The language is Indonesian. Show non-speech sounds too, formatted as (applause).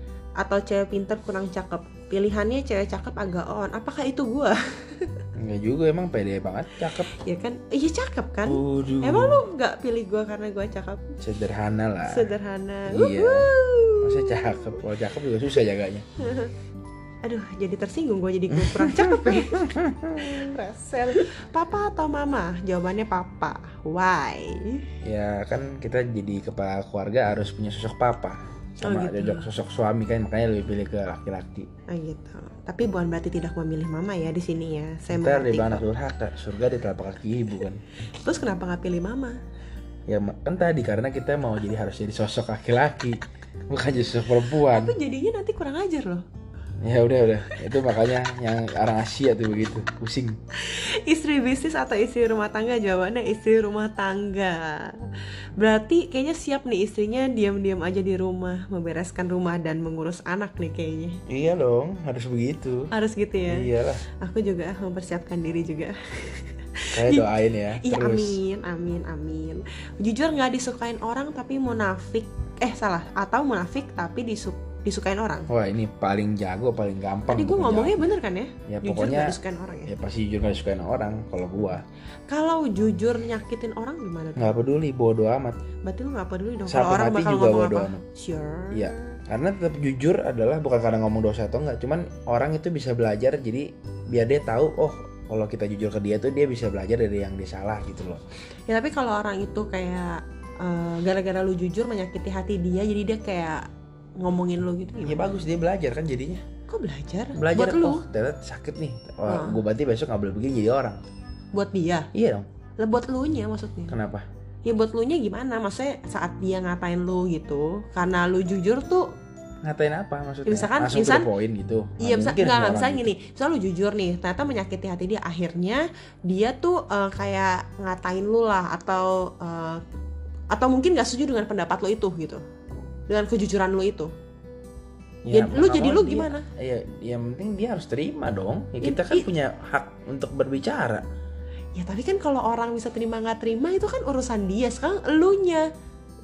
atau cewek pinter kurang cakep. Pilihannya cewek cakep agak on. Apakah itu gua? (laughs) Enggak juga emang pede banget, cakep. ya kan? Iya cakep kan? Waduh. Emang lu nggak pilih gua karena gua cakep? sederhana lah. Sederhana. Iya. Masa cakep, kalau cakep juga susah jaganya. (laughs) Aduh, jadi tersinggung gue jadi gue kurang cakep ya. (laughs) Resel. Papa atau mama? Jawabannya papa. Why? Ya kan kita jadi kepala keluarga harus punya sosok papa. Sama gitu. cocok sosok suami kan makanya lebih pilih ke laki-laki Ah gitu. Tapi bukan berarti tidak memilih mama ya di sini ya. Saya ntar di mana durhaka surga di telapak kaki ibu kan (laughs) Terus kenapa nggak pilih mama? ya kan tadi karena kita mau jadi harus jadi sosok laki-laki bukan jadi sosok perempuan Tapi jadinya nanti kurang ajar loh. Ya udah udah itu makanya yang orang Asia tuh begitu pusing Istri bisnis atau istri rumah tangga? Jawabannya istri rumah tangga. Berarti kayaknya siap nih istrinya diam-diam aja di rumah, membereskan rumah dan mengurus anak nih kayaknya. iya dong harus begitu Harus gitu ya. iyalah Aku juga mempersiapkan diri juga. saya (laughs) doain ya Iya amin, amin, amin. Jujur nggak disukain orang tapi munafik. Eh salah, atau munafik tapi disuk disukain orang. wah ini paling jago paling gampang Tadi gue ngomongnya menjawab. bener kan ya? ya jujur pokoknya nggak disukain orang ya. ya pasti jujur gak disukain orang kalau gua Kalau jujur nyakitin orang gimana? tuh? nggak peduli bodo amat Berarti lu nggak peduli dong kalau orang bakal juga ngomong bodo apa? amat. Sure. Iya. karena tetap jujur adalah bukan karena ngomong dosa atau enggak cuman orang itu bisa belajar jadi biar dia tahu oh kalau kita jujur ke dia tuh dia bisa belajar dari yang dia salah gitu loh Ya tapi kalau orang itu kayak eh, gara-gara lu jujur menyakiti hati dia, jadi dia kayak ngomongin lu gitu. ya Gimana? bagus dia belajar kan jadinya Kok belajar? belajar buat lu, oh ternyata sakit nih oh, Ah. gue berarti besok nggak boleh begini jadi orang buat dia. iya dong Lah buat lu nya maksudnya. kenapa Ya buat lu nya gimana? Maksudnya saat dia ngatain lu gitu, karena lu jujur tuh ngatain apa maksudnya Ya, misalkan- langsung point gitu Nggak Iya, misal, mungkin enggak, semua orang misalnya gitu. gini, misal lu jujur nih, ternyata menyakiti hati dia, akhirnya dia tuh eh, kayak ngatain lu lah, atau eh, atau mungkin gak setuju dengan pendapat lu itu gitu, dengan kejujuran lu itu. Ya, mau lu jadi lu dia- gimana? Iya, yang penting dia harus terima dong. Ya I- kita kan i- punya hak untuk berbicara. Ya tapi kan kalau orang bisa terima nggak terima itu kan urusan dia, sekarang elunya.